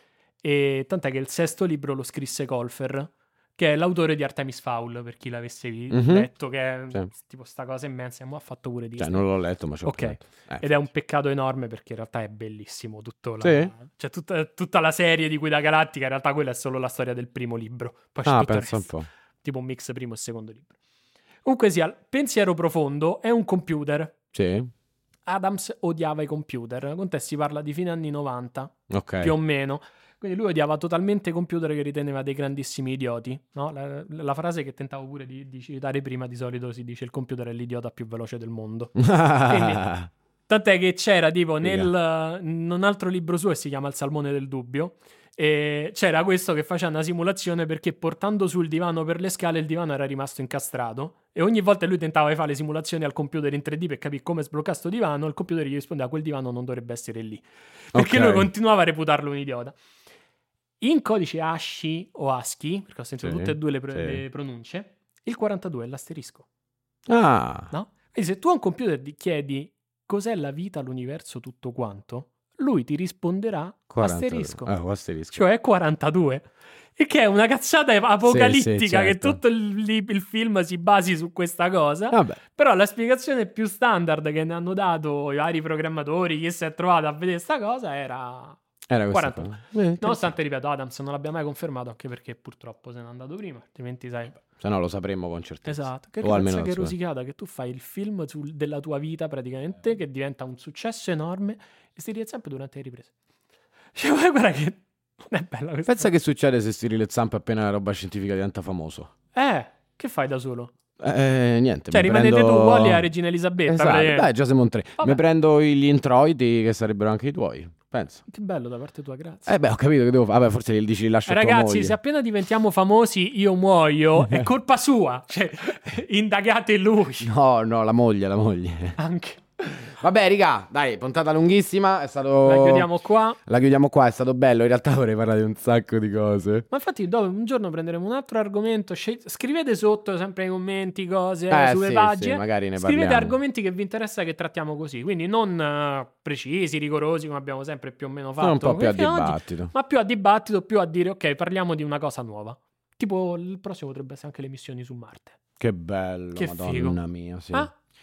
E tant'è che il sesto libro lo scrisse Colfer, che è l'autore di Artemis Fowl, per chi l'avesse Mhm. letto, che è Sì. tipo sta cosa immensa, e mo ha fatto pure Cioè, Disney. non l'ho letto, ma ci ho Ok. provato. Eh, Ed è un peccato enorme perché in realtà è bellissimo tutto la, Sì? cioè tutta, tutta la serie di Guida Galattica, in realtà quella è solo la storia del primo libro. Poi Ah, pensa un po'. tipo un mix primo e secondo libro. Comunque sia, pensiero profondo è un computer. Sì, Adams odiava i computer. Con te si parla di fine anni 90, ok. più o meno. Quindi lui odiava totalmente i computer che riteneva dei grandissimi idioti. no? La, la frase che tentavo pure di, di citare prima, di solito si dice il computer è l'idiota più veloce del mondo. Tant'è che c'era tipo nel in un altro libro suo che si chiama Il salmone del dubbio. E c'era questo che faceva una simulazione perché portando sul divano per le scale il divano era rimasto incastrato e ogni volta lui tentava di fare le simulazioni al computer in 3D per capire come sbloccare sto divano il computer gli rispondeva quel divano non dovrebbe essere lì perché Ok. lui continuava a reputarlo un idiota in codice ASCII o ASCII perché ho sentito Sì, tutte e due le, pro- sì. le pronunce il 42 è l'asterisco Ah, no? Quindi se tu a un computer gli chiedi cos'è la vita, l'universo, tutto quanto, lui ti risponderà 40. asterisco, Ah, oh, asterisco. cioè 42. E che è una cazzata apocalittica sì, che certo. tutto il, il film si basi su questa cosa. Vabbè, Però la spiegazione più standard che ne hanno dato i vari programmatori, chi si è trovato a vedere sta cosa, era... era questa 40. qua. Eh, Nonostante, ripeto, Adams non l'abbia mai confermato, anche perché purtroppo se n'è andato prima, altrimenti sai... Se no lo sapremmo con certezza. Esatto, che O almeno cazzo che so. rosicata che tu fai il film sul- della tua vita praticamente, che diventa un successo enorme e si ride sempre durante le riprese. Cioè, guarda che è bella questa Pensa che succede se Cyril Zamp appena la roba scientifica diventa famoso. Eh, che fai da solo? Eh, niente. Cioè, rimanete prendo... tu, Wally e Regina Elisabetta. Esatto, praticamente. dai, già siamo tre. Mi prendo gli introiti che sarebbero anche i tuoi. Pensa. Che bello da parte tua, grazie. Eh beh, ho capito che devo fare. Vabbè, forse gli dici li lascio Ragazzi, se appena diventiamo famosi io muoio, è colpa sua. Cioè, indagate lui. No, no, la moglie, la moglie. Anche. Vabbè, raga, dai, puntata lunghissima. È stato. La chiudiamo qua. La chiudiamo qua, è stato bello. In realtà vorrei parlare di un sacco di cose. Ma infatti, dopo un giorno prenderemo un altro argomento. scel- scrivete sotto sempre nei commenti cose Eh, sulle sì, pagine. sì, magari ne Scrivete parliamo. argomenti che vi interessa che trattiamo così. Quindi non eh, precisi, rigorosi, come abbiamo sempre più o meno fatto. Un po' più a ad oggi, dibattito. ma più a dibattito, più a dire ok, parliamo di una cosa nuova. Tipo, il prossimo potrebbe essere anche le missioni su Marte. Che bello, Che madonna figo. mia, sì. Ah?